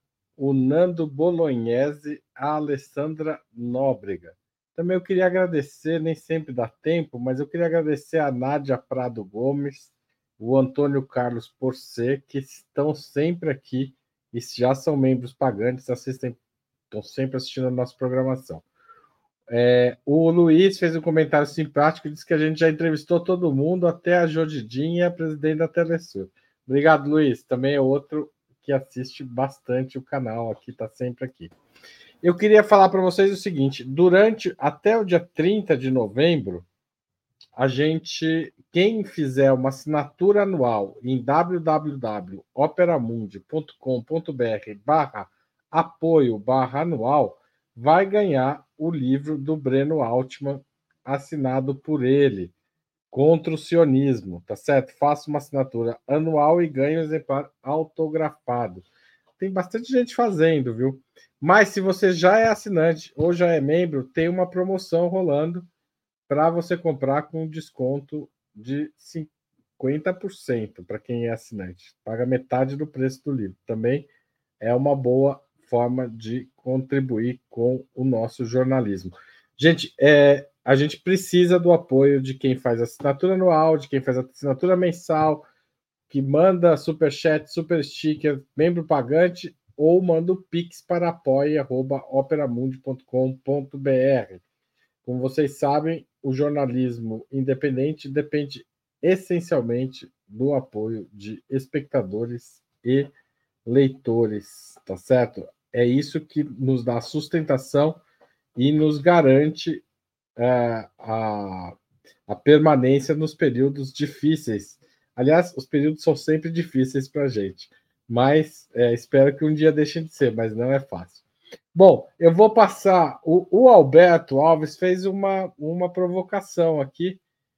o Nando Bolognese, a Alessandra Nóbrega. Também eu queria agradecer, nem sempre dá tempo, mas eu queria agradecer a Nádia Prado Gomes, o Antônio Carlos Porcê, que estão sempre aqui e já são membros pagantes, assistem, estão sempre assistindo a nossa programação. É, o Luiz fez um comentário simpático, disse que a gente já entrevistou todo mundo, até a Jodidinha, presidente da Telesur. Obrigado, Luiz. Também é outro que assiste bastante o canal aqui, está sempre aqui. Eu queria falar para vocês o seguinte: durante até o dia 30 de novembro, a gente, quem fizer uma assinatura anual em www.operamundi.com.br barra apoio barra anual, vai ganhar o livro do Breno Altman, assinado por ele, contra o sionismo, tá certo? Faça uma assinatura anual e ganhe um exemplar autografado. Tem bastante gente fazendo, viu? Mas se você já é assinante ou já é membro, tem uma promoção rolando para você comprar com desconto de 50% para quem é assinante. Paga metade do preço do livro. Também é uma boa forma de contribuir com o nosso jornalismo. Gente, é, a gente precisa do apoio de quem faz assinatura anual, de quem faz assinatura mensal, que manda super chat, super sticker, membro pagante ou manda o pix para apoia@operamundi.com.br. Como vocês sabem, o jornalismo independente depende essencialmente do apoio de espectadores e leitores, tá certo? É isso que nos dá sustentação e nos garante é, a, a permanência nos períodos difíceis. Aliás, os períodos são sempre difíceis para a gente, mas é, espero que um dia deixem de ser, mas não é fácil. Bom, eu vou passar. O, o Alberto Alves fez uma, uma provocação aqui.